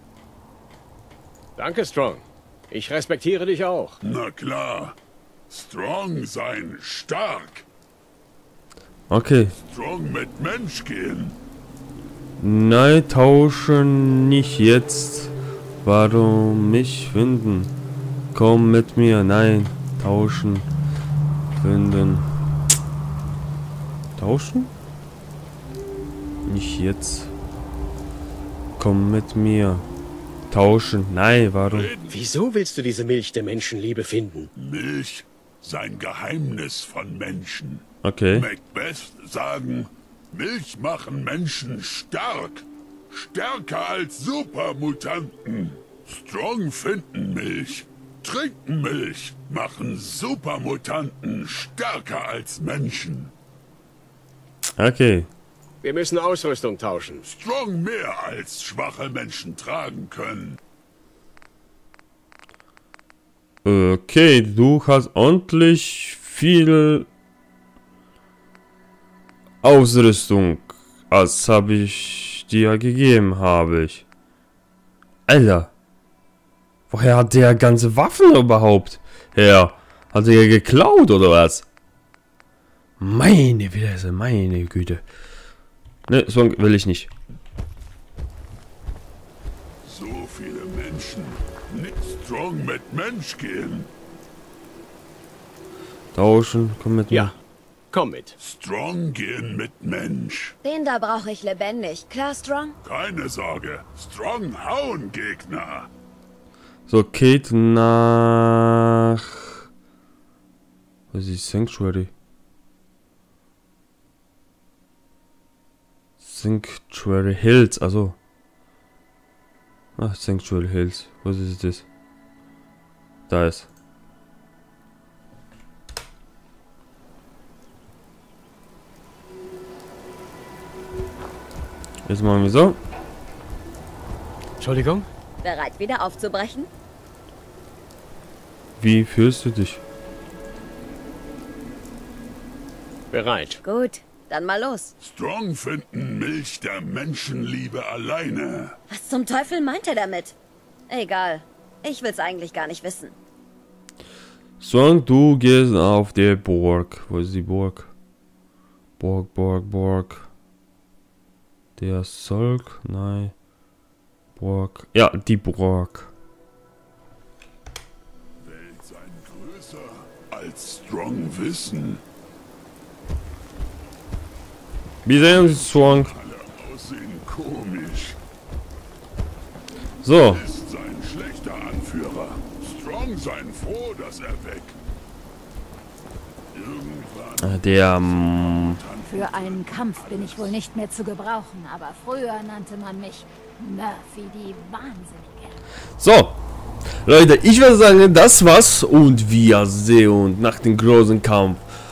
Danke, Strong. Ich respektiere dich auch. Na klar. Strong sein, stark. Okay. Strong mit Mensch gehen. Nein, tauschen nicht jetzt. Warum mich finden? Komm mit mir. Nein, tauschen. Finden. Tauschen? Nicht jetzt. Komm mit mir. Tauschen. Nein, warum? Wieso willst du diese Milch der Menschenliebe finden? Milch sein Geheimnis von Menschen. Okay. Macbeth sagen, Milch machen Menschen stark. Stärker als Supermutanten. Strong finden Milch. Trinken Milch. Machen Supermutanten stärker als Menschen. Okay. Wir müssen Ausrüstung tauschen. Strong mehr als schwache Menschen tragen können. Okay, du hast ordentlich viel Ausrüstung, als habe ich dir gegeben, habe ich. Alter, woher hat der ganze Waffen überhaupt her? Hat er geklaut oder was? Meine Fresse, meine Güte. Ne, so will ich nicht. So viele Menschen. Nicht strong mit Mensch gehen. Tauschen, komm mit mir. Ja, komm mit. Strong gehen mit Mensch. Den da brauche ich lebendig. Klar, Strong? Keine Sorge. Strong hauen Gegner. So, Kate nach... Was ist Sanctuary? Sanctuary Hills, also. Ach, Sanctuary Hills. Was ist das? Da ist. Jetzt machen wir so. Entschuldigung? Bereit, wieder aufzubrechen? Wie fühlst du dich? Bereit. Gut, dann mal los. Strong finden Milch der Menschenliebe alleine. Was zum Teufel meint er damit? Egal. Ich will's eigentlich gar nicht wissen. Song, du gehst auf der Burg. Wo ist die Burg? Burg, Burg, Burg. Der Solk? Nein. Burg. Ja, die Burg. Welt sein größer als Strong Wissen. Wir sehen uns, komisch. So. Ist sein schlechter Anführer. Strong sein froh, dass er weg. Irgendwann Der. ähm, Für einen Kampf bin ich wohl nicht mehr zu gebrauchen, aber früher nannte man mich Murphy die Wahnsinnige. So. Leute, ich würde sagen, das war's. Und wir sehen uns nach dem großen Kampf.